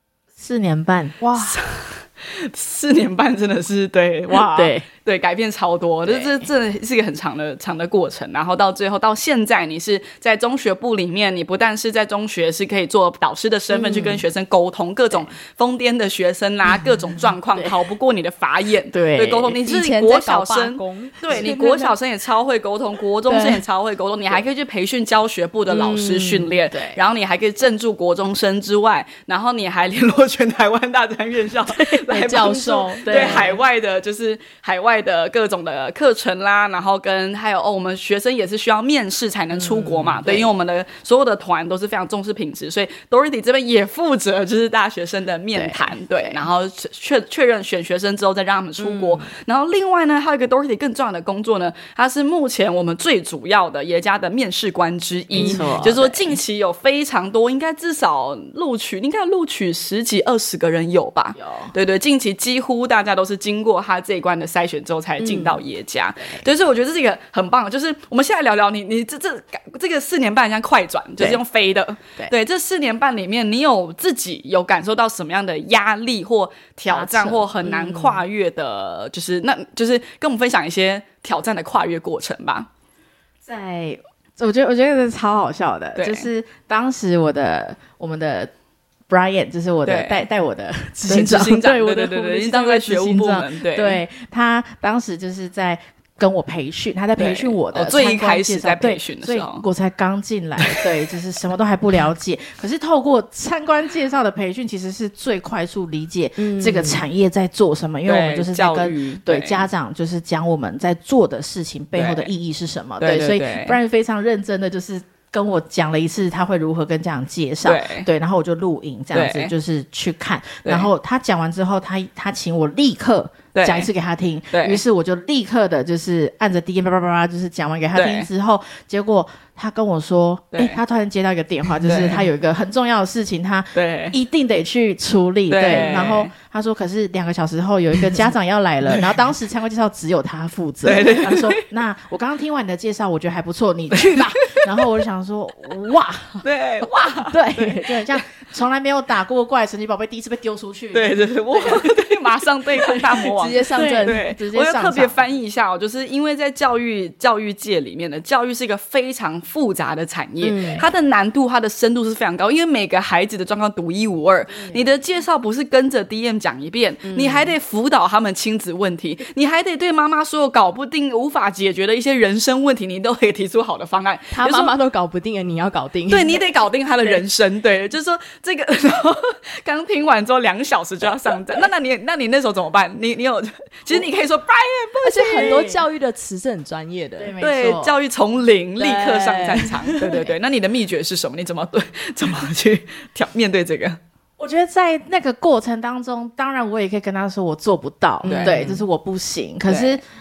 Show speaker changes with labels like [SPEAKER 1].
[SPEAKER 1] 四年半，
[SPEAKER 2] 哇，
[SPEAKER 3] 四年半真的是对哇，
[SPEAKER 1] 对，
[SPEAKER 3] 对，改变超多，这这这是一个很长的长的过程。然后到最后到现在，你是在中学部里面，你不但是在中学是可以做导师的身份去跟学生沟通各种疯癫的学生 啦、各种状况，逃不过你的法眼。
[SPEAKER 1] 对
[SPEAKER 3] 对，沟通你
[SPEAKER 2] 以
[SPEAKER 3] 是
[SPEAKER 2] 前
[SPEAKER 3] 国
[SPEAKER 2] 在
[SPEAKER 3] 小
[SPEAKER 2] 搞罢
[SPEAKER 3] 生。
[SPEAKER 2] 工，
[SPEAKER 3] 对你国小生也超会沟通，国中生也超会沟通，你还可以去培训教学部的老师训练，
[SPEAKER 1] 对
[SPEAKER 3] 然后你还可以镇住国中生之外，然后你还联络全台湾大专院校来帮助
[SPEAKER 2] 教授
[SPEAKER 3] 对
[SPEAKER 1] 对
[SPEAKER 3] 海外的，就是海外的各种的课程啦，然后跟还有哦，我们学生也是需要面试才能出国
[SPEAKER 1] 嗯
[SPEAKER 3] 嘛，对，因为我们的所有的团都是非常重视品质，所以 Dorothy 这边也负责就是大学生的面谈，对，然后确确确认选学生之后再让他们出
[SPEAKER 1] 嗯
[SPEAKER 3] 国，然后另外呢，还有一个 Dorothy 更重要的工作呢，它是目前我们最主要的耶加的面试官之一，
[SPEAKER 1] 没错
[SPEAKER 3] 就是说近期有非常多，应该至少录取，应该有录取十几二十个人有吧？
[SPEAKER 1] 有
[SPEAKER 3] 对对，近期几乎大家都是经过他这一关的筛选之后才进到耶加，
[SPEAKER 1] 嗯
[SPEAKER 3] 对，所以我觉得这是一个很棒的。就是我们现在聊聊你，你这这这个四年半像快转，就是用飞的，
[SPEAKER 1] 对
[SPEAKER 3] 这四年半里面，你有自己有感受到什么样的压力或挑
[SPEAKER 1] 达
[SPEAKER 3] 战，
[SPEAKER 1] 成
[SPEAKER 3] 或很难跨越的，
[SPEAKER 1] 嗯
[SPEAKER 3] 就是那就是跟我们分享一些挑战的跨越过程吧。
[SPEAKER 1] 在，我觉得我觉得超好笑的，
[SPEAKER 3] 对
[SPEAKER 1] 就是当时我的我们的 Brian，就是我的
[SPEAKER 3] 对
[SPEAKER 1] 带带我的执
[SPEAKER 3] 对
[SPEAKER 1] 行长，
[SPEAKER 3] 执行长
[SPEAKER 1] 对我
[SPEAKER 3] 对
[SPEAKER 1] 的
[SPEAKER 3] 对
[SPEAKER 1] 我们
[SPEAKER 3] 对
[SPEAKER 1] 的
[SPEAKER 3] 因为
[SPEAKER 1] 行
[SPEAKER 3] 当
[SPEAKER 1] 政
[SPEAKER 3] 时在学
[SPEAKER 1] 会
[SPEAKER 3] 务
[SPEAKER 1] 执行
[SPEAKER 3] 部
[SPEAKER 1] 长
[SPEAKER 3] 门对
[SPEAKER 1] 对他当时就是在。跟我培训，他在培训我的
[SPEAKER 3] 对哦最一
[SPEAKER 1] 参观
[SPEAKER 3] 开始
[SPEAKER 1] 介绍
[SPEAKER 3] 在培
[SPEAKER 1] 对
[SPEAKER 3] 训的
[SPEAKER 1] 所以
[SPEAKER 3] 时候
[SPEAKER 1] 我才刚进来，对，就是什么都还不了解。可是透过参观介绍的培训，其实是最快速理解这个产业在做什么，因为我们
[SPEAKER 3] 对
[SPEAKER 1] 就是在
[SPEAKER 3] 嗯教
[SPEAKER 1] 跟
[SPEAKER 3] 育
[SPEAKER 1] 对
[SPEAKER 3] 对
[SPEAKER 1] 家长就是讲我们在做的事情背后的意义是什么，
[SPEAKER 3] 对对
[SPEAKER 1] 所以
[SPEAKER 3] 对
[SPEAKER 1] Brian 非常认真的就是跟我讲了一次他会如何跟家长介绍，
[SPEAKER 3] 对
[SPEAKER 1] 然后我就录影这样子
[SPEAKER 3] 对，
[SPEAKER 1] 就是去看，
[SPEAKER 3] 对
[SPEAKER 1] 然后他讲完之后，他他请我立刻
[SPEAKER 3] 对
[SPEAKER 1] 讲一次给他听，
[SPEAKER 3] 对
[SPEAKER 1] 于是我就立刻的就是按着 D 叭叭叭叭，就是讲完给他
[SPEAKER 3] 对
[SPEAKER 1] 听之后，结果他跟我说，
[SPEAKER 3] 对
[SPEAKER 1] 哎，他突然接到一个电话，就是
[SPEAKER 3] 对
[SPEAKER 1] 他有一个很重要的事情，他
[SPEAKER 3] 对，
[SPEAKER 1] 一定得去处理。
[SPEAKER 3] 对
[SPEAKER 1] 对，然后他说，可是两个小时后有一个家长要 来了，然后当时参观介绍只有他负责。
[SPEAKER 3] 对
[SPEAKER 1] 他说，那我刚刚听完你的介绍，我觉得还不错，你 去吧。然后我就想说，哇，
[SPEAKER 3] 对， 哇，
[SPEAKER 1] 对，就很像从来没有打过怪，神奇宝贝第一次被丢出去。
[SPEAKER 3] 对，就是我，对，马上对抗大魔王，
[SPEAKER 2] 直接上
[SPEAKER 1] 对
[SPEAKER 2] 阵，
[SPEAKER 3] 对，
[SPEAKER 1] 直接
[SPEAKER 3] 我要
[SPEAKER 1] 上
[SPEAKER 3] 特别
[SPEAKER 1] 场
[SPEAKER 3] 翻译一下哦，就是因为在教育教育界里面的教育是一个非常复杂的产业，
[SPEAKER 2] 嗯
[SPEAKER 3] 它的难度、它的深度是非常高，因为每个孩子的状况独一无二。
[SPEAKER 2] 嗯
[SPEAKER 3] 你的介绍不是跟着 DM 讲一遍，你还得辅导他们亲子问题，你还得对妈妈所有搞不定、无法解决的一些人生问题，你都可以提出好的方案。
[SPEAKER 2] 他
[SPEAKER 3] 比如说
[SPEAKER 2] 妈妈都搞不定了，你要搞定。
[SPEAKER 3] 对你得搞定他的人生，对，就是说这个， 然后刚听完之后两小时就要上阵，那那你那你那时候怎么办？你你有，其实你可以说 Brian 不
[SPEAKER 2] 而且很多教育的词是很专业的，
[SPEAKER 1] 对，没
[SPEAKER 3] 对
[SPEAKER 1] 错。
[SPEAKER 3] 教育从零立
[SPEAKER 2] 对
[SPEAKER 3] 刻 上战场，对对对。那你的秘诀是什么？你怎么对怎么去挑面对这个？
[SPEAKER 1] 我觉得在那个过程当中，当然我也可以跟他说我做不到，
[SPEAKER 3] 嗯对
[SPEAKER 1] 对，就是我不行。可是